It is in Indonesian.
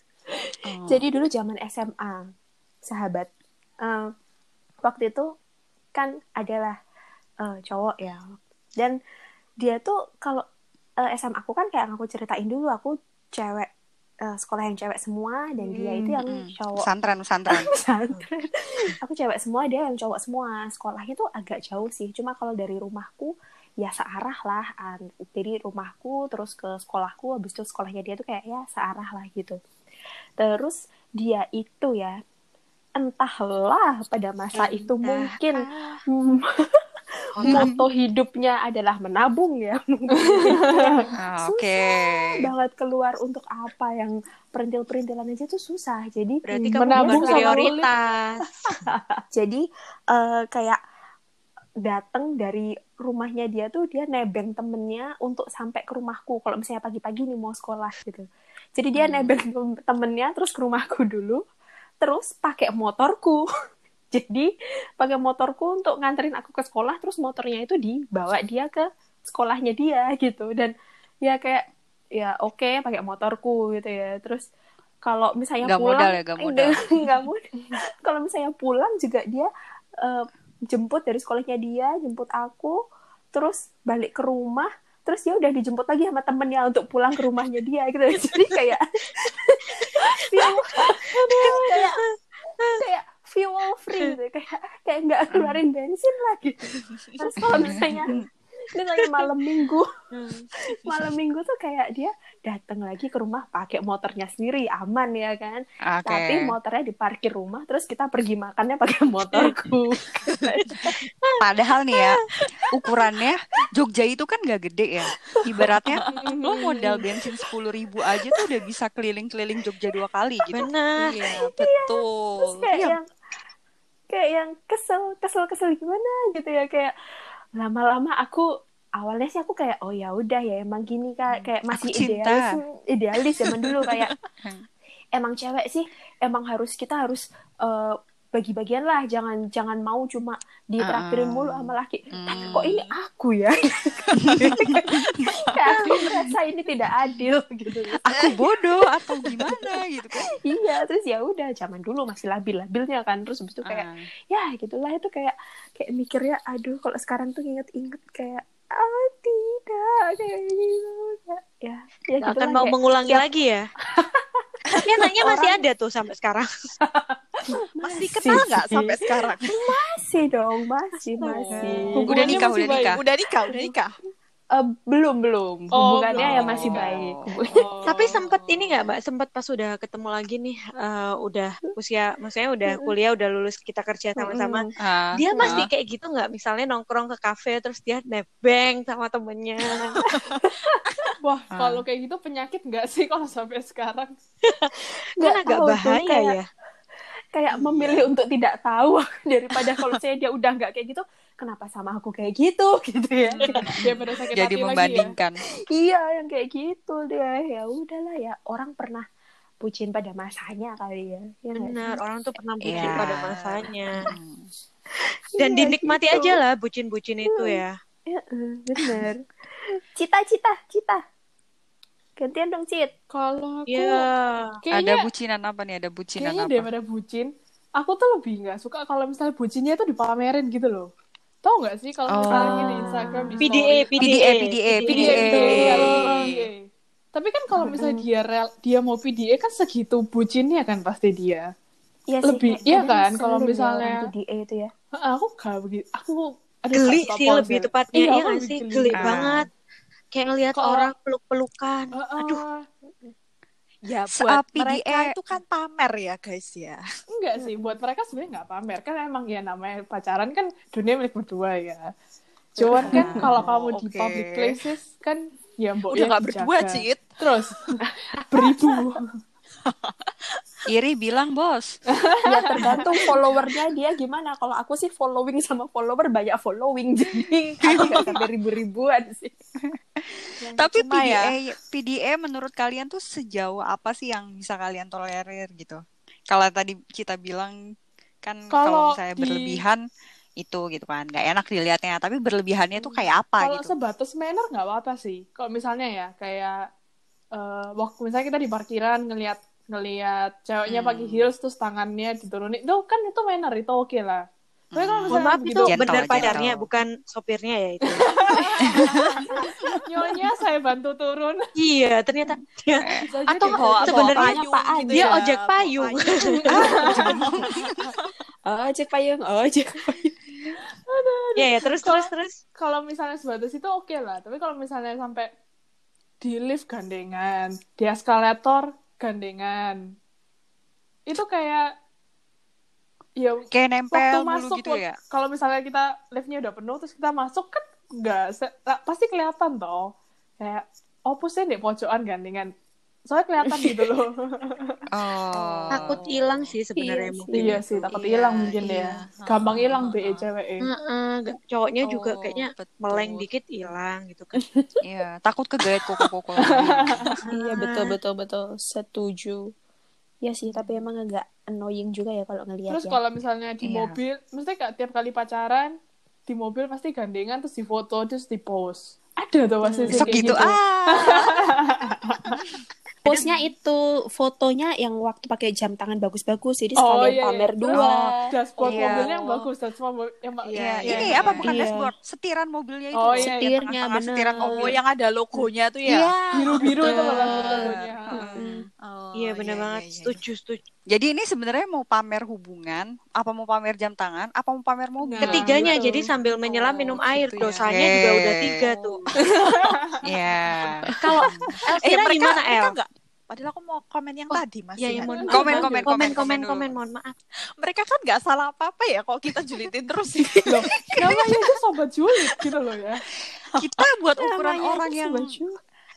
Oh. Jadi dulu zaman SMA, sahabat. Eh, waktu itu kan adalah eh, cowok ya. Dan dia tuh kalau eh, SMA aku kan kayak yang aku ceritain dulu aku cewek eh, sekolah yang cewek semua dan dia itu yang Mm-mm. kan cowok Santran, santran. pesantren. aku cewek semua dia yang cowok semua sekolahnya tuh agak jauh sih cuma kalau dari rumahku ya searah lah An- jadi rumahku terus ke sekolahku habis itu sekolahnya dia tuh kayak ya searah lah gitu terus dia itu ya entahlah pada masa itu mungkin Ah. hmm, Iya. moto hidupnya adalah menabung ya Ah, Susah Oke. banget keluar untuk apa yang perintil-perintilan aja tuh susah jadi berarti kamu hmm, bukan Menabung sama prioritas jadi eh, kayak datang dari rumahnya dia tuh dia nebeng temennya untuk sampai ke rumahku kalau misalnya pagi-pagi nih mau sekolah gitu jadi Hmm. dia nebeng tem- temennya terus ke rumahku dulu terus pakai motorku jadi pakai motorku untuk nganterin aku ke sekolah terus motornya itu dibawa dia ke sekolahnya dia gitu dan ya kayak ya oke pakai motorku gitu ya terus kalau misalnya Nggak pulang modal ya, nggak modal. Eh, nggak modal. kalau misalnya pulang juga dia eh, jemput dari sekolahnya dia jemput aku terus balik ke rumah terus dia udah dijemput lagi sama temennya untuk pulang ke rumahnya dia gitu jadi kayak fuel kayak kayak fuel free gitu kayak kayak nggak keluarin bensin lagi terus kok malam minggu malam minggu tuh kayak dia datang lagi ke rumah pakai motornya sendiri aman ya kan Ah, Oke. tapi motornya diparkir rumah terus kita pergi makannya pakai Iya, motorku Padahal nih ya, ukurannya Jogja itu kan gak gede ya. Ibaratnya lo modal bensin 10.000 ribu aja tuh udah bisa keliling-keliling Jogja dua kali gitu. Benar. Iya, betul. Iya, terus kayak ya. yang kayak yang kesel kesel kesel gimana gitu ya kayak lama-lama aku awalnya sih aku kayak oh ya udah ya emang gini kak kayak Hmm, masih Aku cinta. Hmm. idealis idealis zaman dulu kayak emang cewek sih emang harus kita harus eh, bagi-bagian lah jangan jangan mau cuma ditraktirin Ah. mulu sama laki tapi Hmm. kok ini aku ya kayak aku merasa ini tidak adil gitu Aku bodoh atau gimana gitu kan. iya terus ya udah zaman dulu masih labil-labilnya kan terus habis itu kayak Ah. Ah. ya gitulah itu kayak kayak mikirnya aduh kalau sekarang tuh inget-inget kayak ah tidak kayak gitu ya ya, ya Nggak gitulah, akan mau kayak, mengulangi tiap- lagi ya. Tapi anaknya masih ada tuh sampai sekarang. Masih kenal nggak sampai sekarang? masih dong masih masih Hubungannya Udah nikah, masih udah baik. nikah. Udah nikah, udah nikah. Eh, belum belum Oh, hubungannya belum. ya masih baik Oh. Tapi sempet ini nggak mbak? Sempet pas udah ketemu lagi nih, eh, udah usia, maksudnya udah kuliah, udah lulus, kita kerja sama-sama. Ah, Dia masih ah. kayak gitu nggak? Misalnya nongkrong ke kafe, terus dia nebeng sama temennya. Wah, Ah. kalau kayak gitu penyakit nggak sih kalau sampai sekarang? kan agak tahu tuh, bahaya kayak, ya. Iya. kayak memilih untuk tidak tahu daripada kalau saya dia udah nggak kayak gitu kenapa sama aku kayak gitu gitu ya Daripada sakit jadi hati lagi ya. membandingkan. iya yang kayak gitu deh ya udahlah ya orang pernah pujian pada masanya kali ya, ya nggak sih? Benar, orang tuh pernah bucin Iya. pada masanya. Hmm. Dan Iya, dinikmati gitu. aja lah bucin-bucin itu ya. Heeh, bener. Cita-cita, cita. Gantian dong, Cit. ya. Kalau aku, Iya. Ada kayaknya, bucinan kan apa nih? Ada bucinan kayaknya apa? daripada bucin, aku tuh lebih nggak suka kalau misalnya bucinnya itu dipamerin gitu loh. Tau nggak sih kalau misalnya Oh. di Instagram, di PDA, story, PDA, PDA, PDA, PDA. gitu. Iya. Tapi kan kalau misalnya dia rel, dia mau PDA kan segitu bucinnya kan pasti dia. Iya Lebih, Kak. iya Kadang kan, sering kalau ya orang misalnya- PDA itu ya. Heeh, aku gak begitu, aku aduh, Geli gak suka sih porn lebih sih. tepatnya. Iya aku nggak lebih sih? Geli Ah. banget. Kayak ngelihat Kok- orang peluk-pelukan. Aduh, Heeh. Ya, buat Seapi mereka dia- itu kan pamer ya, guys ya. Enggak sih, buat mereka sebenarnya nggak pamer kan emang ya namanya pacaran kan dunia milik berdua ya. Cuman kan kalau kamu di oke. public places kan ya mbok ya Udah nggak dijaga. berdua, Cit. Terus beribu. Iri bilang bos. Ya tergantung followernya dia gimana. Kalau aku sih following sama follower banyak following. Jadi aku nggak sampai ribu-ribuan sih. Tapi E Cuma ya. PDA, PDA E menurut kalian tuh sejauh apa sih yang bisa kalian tolerir gitu? Kalau tadi kita bilang kan Kalau kalau misalnya di- berlebihan itu gitu kan nggak enak dilihatnya. Tapi berlebihannya tuh kayak apa Kalau gitu? sebatas manner nggak apa-apa sih. Kalau misalnya ya kayak eh, waktu misalnya kita di parkiran ngelihat ngelihat ceweknya Hmm. pakai heels terus tangannya diturunin itu kan itu manner itu oke lah. Tapi kalau Hmm. mohon misalnya maaf begitu- itu Gentle, benar gentle. pacarnya, bukan sopirnya ya itu. Nyonya saya bantu turun. iya, ternyata dia Atau gitu. Bawa- bawa sebenarnya payung apaan? gitu dia ya, ojek bawa payung. Oh, cek payung. Oh, cek Iya, ya, terus terus terus. kalau misalnya sebatas itu oke lah tapi kalau misalnya sampai di lift gandengan di eskalator gandengan itu kayak ya Kayak waktu nempel mulu masuk gitu wak- ya? kalau misalnya kita liftnya udah penuh terus kita masuk kan nggak se- nah, pasti kelihatan toh kayak opusnya di pojokan gandengan soalnya kelihatan gitu loh Oh. Takut hilang sih sebenarnya Iya sih. mungkin. iya sih takut Iya, hilang mungkin iya. Hmm, ya gampang hilang be cewek eh. Heeh, nggak- cowoknya juga Oh, kayaknya betul. meleng dikit hilang gitu kan. Iya, takut kegayat koko-koko. Iya Ah. betul betul betul setuju. Ya sih tapi emang agak annoying juga ya kalau ngelihat Terus ya. kalau misalnya di Iya. mobil, mesti kayak tiap kali pacaran di mobil pasti gandengan terus difoto terus dipost. Ada tuh pasti sih Besok kayak gitu ah. Postnya itu fotonya yang waktu pakai jam tangan bagus-bagus jadi Oh, sekalian iya, iya. pamer Terus- dua. Dashboard Iya. mobilnya yang bagus, dashboard mobil yang ba- Iya, Iya, ini iya, apa bukan iya. dashboard? Setiran mobilnya itu. Oh, loh. iya, iya, Setirnya, tengah-tengah Setiran bener. Oh, mobil. yang ada logonya tuh ya. Iya. biru-biru itu Betul. loh lagu-lagunya. Hmm. Heeh. Oh, iya benar banget iya, iya. setuju setuju Jadi ini sebenarnya mau pamer hubungan, apa mau pamer jam tangan, apa mau pamer mobil? Nah, ketiganya betul. jadi sambil menyelam Hmm. Iya, Oh, minum gitu air ya. dosanya juga udah Oke. tiga tuh Ya. kalau Elvira Eh, mereka- gimana El mereka nggak- Padahal aku mau komen yang tadi Mas. Iya, iya, Ihan. mohon maaf. Komen, komen, komen komen, komen komen dulu. komen mohon maaf Mereka kan nggak salah apa-apa ya kalau kita julitin terus. Loh, namanya itu sobat julid gitu loh ya. Kita buat Iya, ukuran Namanya orang itu yang sobat julid.